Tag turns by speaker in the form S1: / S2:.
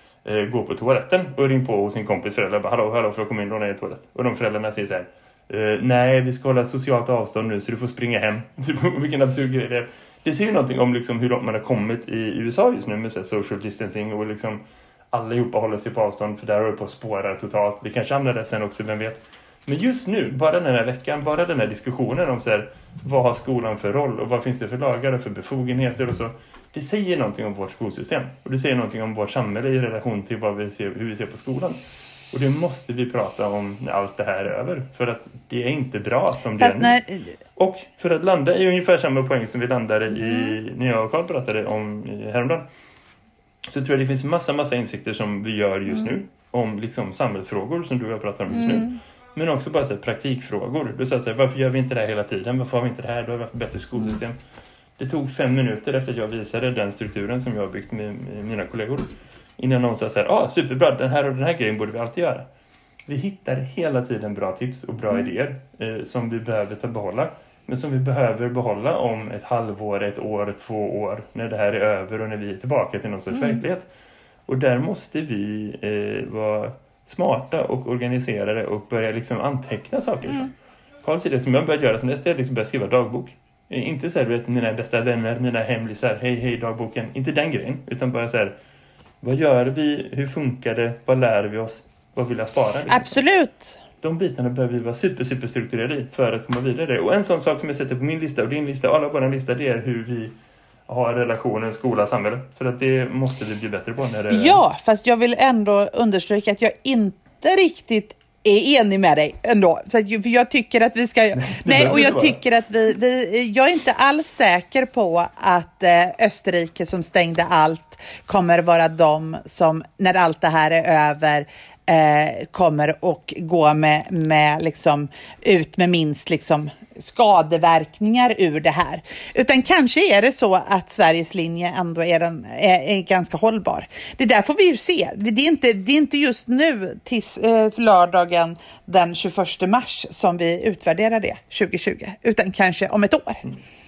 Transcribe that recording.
S1: eh, gå på toaletten och ringa på hos sin kompis föräldrar, bara hallå, hallå, får jag komma in och låna er toalett? Och de föräldrarna säger så här, Uh, nej, vi ska hålla socialt avstånd nu så du får springa hem. Typ, vilken absurd grej det är. Det säger ju någonting om liksom hur långt man har kommit i USA just nu med så social distancing och liksom allihopa håller sig på avstånd för där håller på att spåra totalt. Vi kanske hamnar där sen också, vem vet. Men just nu, bara den här veckan, bara den här diskussionen om så här, vad har skolan för roll och vad finns det för lagar och för befogenheter och så. Det säger någonting om vårt skolsystem och det säger någonting om vårt samhälle i relation till vad vi ser, hur vi ser på skolan. Och det måste vi prata om när allt det här är över. För att det är inte bra som Fast det är när... Och för att landa i ungefär samma poäng som vi landade i mm. när jag och Carl pratade om häromdagen så tror jag det finns massa, massa insikter som vi gör just mm. nu om liksom samhällsfrågor som du och jag pratar om just mm. nu. Men också bara så här, praktikfrågor. Du sa så här, varför gör vi inte det här hela tiden? Varför har vi inte det här? Då har vi haft ett bättre skolsystem. Det tog fem minuter efter att jag visade den strukturen som jag har byggt med, med mina kollegor. Innan någon sa så här, ah, superbra, den här och den här grejen borde vi alltid göra. Vi hittar hela tiden bra tips och bra mm. idéer eh, som vi behöver ta behålla. Men som vi behöver behålla om ett halvår, ett år, två år. När det här är över och när vi är tillbaka till någon sorts mm. verklighet. Och där måste vi eh, vara smarta och organiserade och börja liksom anteckna saker. Mm. Karls idé som jag börjat göra sen dess är att liksom börja skriva dagbok. Eh, inte så här, du vet, mina bästa vänner, mina hemlisar, hej hej dagboken. Inte den grejen, utan bara så här, vad gör vi, hur funkar det, vad lär vi oss, vad vill jag spara? Liksom.
S2: Absolut!
S1: De bitarna behöver vi vara super, super strukturerade i för att komma vidare. Och en sån sak som jag sätter på min lista och din lista och alla på våra lista, det är hur vi har relationen skola-samhälle. För att det måste vi bli bättre på. När det...
S2: Ja, fast jag vill ändå understryka att jag inte riktigt är enig med dig ändå. Så att, för jag tycker att vi ska... Nej, nej och jag tycker att vi, vi... Jag är inte alls säker på att eh, Österrike som stängde allt kommer vara de som, när allt det här är över, eh, kommer och gå med, med liksom, ut med minst liksom, skadeverkningar ur det här. Utan kanske är det så att Sveriges linje ändå är, den, är, är ganska hållbar. Det där får vi ju se. Det är inte, det är inte just nu tills eh, lördagen den 21 mars som vi utvärderar det 2020, utan kanske om ett år. Mm.